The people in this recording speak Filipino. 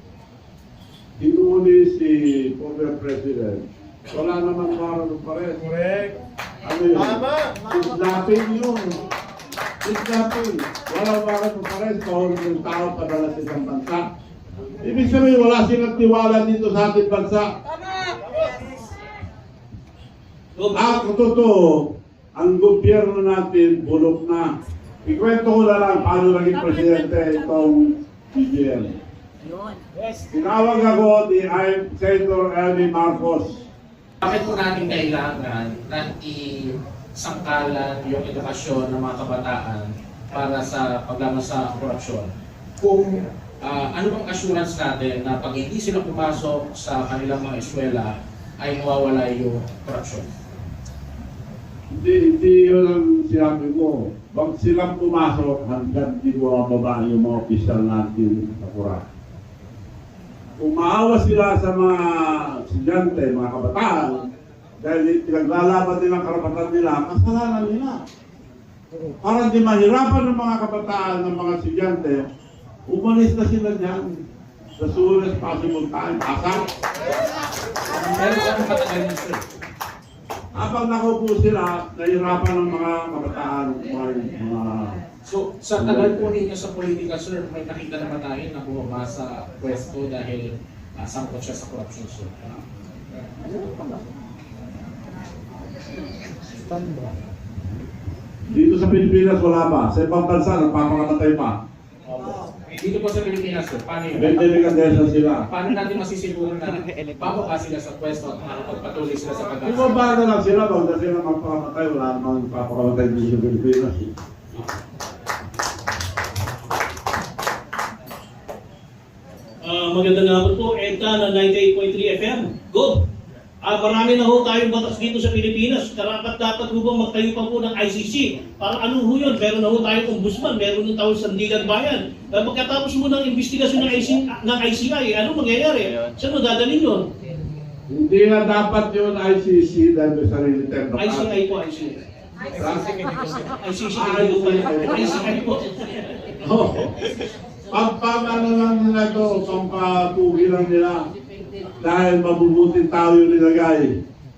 Hinuli si former president. Wala naman warrant pa rin. Correct. Ano yun? Tama. Kidnapping yun. Kidnapping. Wala warrant pa rin. Kahulog ng tao padala sa isang bansa. Ibig sabihin, wala silang tiwala dito sa ating bansa. Ah, totoo, ang gobyerno natin bulok na. Ikwento ko na lang paano naging presidente itong PGL. Tinawag ako ni I- Senator Elmy Marcos. Bakit po natin kailangan na isangkalan yung edukasyon ng mga kabataan para sa paglaban sa korupsyon? Kung ah, ano bang assurance natin na pag hindi sila pumasok sa kanilang mga eskwela ay mawawala yung korupsyon? Hindi, hindi yun ang sinabi ko. Pag silang pumasok, hanggang di bumababa yung mga opisyal natin sa Kurat. Kung maawa sila sa mga estudyante, mga kabataan, dahil pinaglalaban nila ang karapatan nila, kasalanan nila. Para di mahirapan ng mga kabataan ng mga estudyante, umalis na sila dyan sa soonest possible time. Asap. Pero kung matagal yun, sir? Habang nakaupo sila, nahihirapan ng mga kabataan, mga, mga So, sa tagal po ninyo sa politika, sir, may nakita naman tayo na bumaba sa pwesto dahil uh, sangkot siya sa korupsyon, sir. dito sa Pilipinas wala pa. Sa ibang bansa, nagpapakamatay pa. Dito po sa Pilipinas, sir, paano yun? Delikadesa sila. Paano natin masisiguro na bababa sila sa pwesto at makakapagpatuloy sila sa pag-asa? Ibaba na lang sila, huwag na sila magpakamatay, wala namang papakamatay dito sa Pilipinas. eh. Ah, magandang hapon po, EDCA na 98.3 FM. Go! Ah, marami na ho tayong batas dito sa Pilipinas. Karapat dapat ho bang magtayo pa po ng ICC? Para ano ho yun? Meron na ho tayong ombudsman, meron na tayong sandigan bayan. Ah, pagkatapos mo ng investigasyon ng, IC, ng ICI, ano mangyayari? Saan mo dadalhin yun? Hindi na dapat yun ICC dahil may sarili tayong batas. ICI po, ICI. ICC, ICI po. Oh. Pampamano lang nila ito, pampatugi lang nila. Dahil mabubuting tao yung nilagay.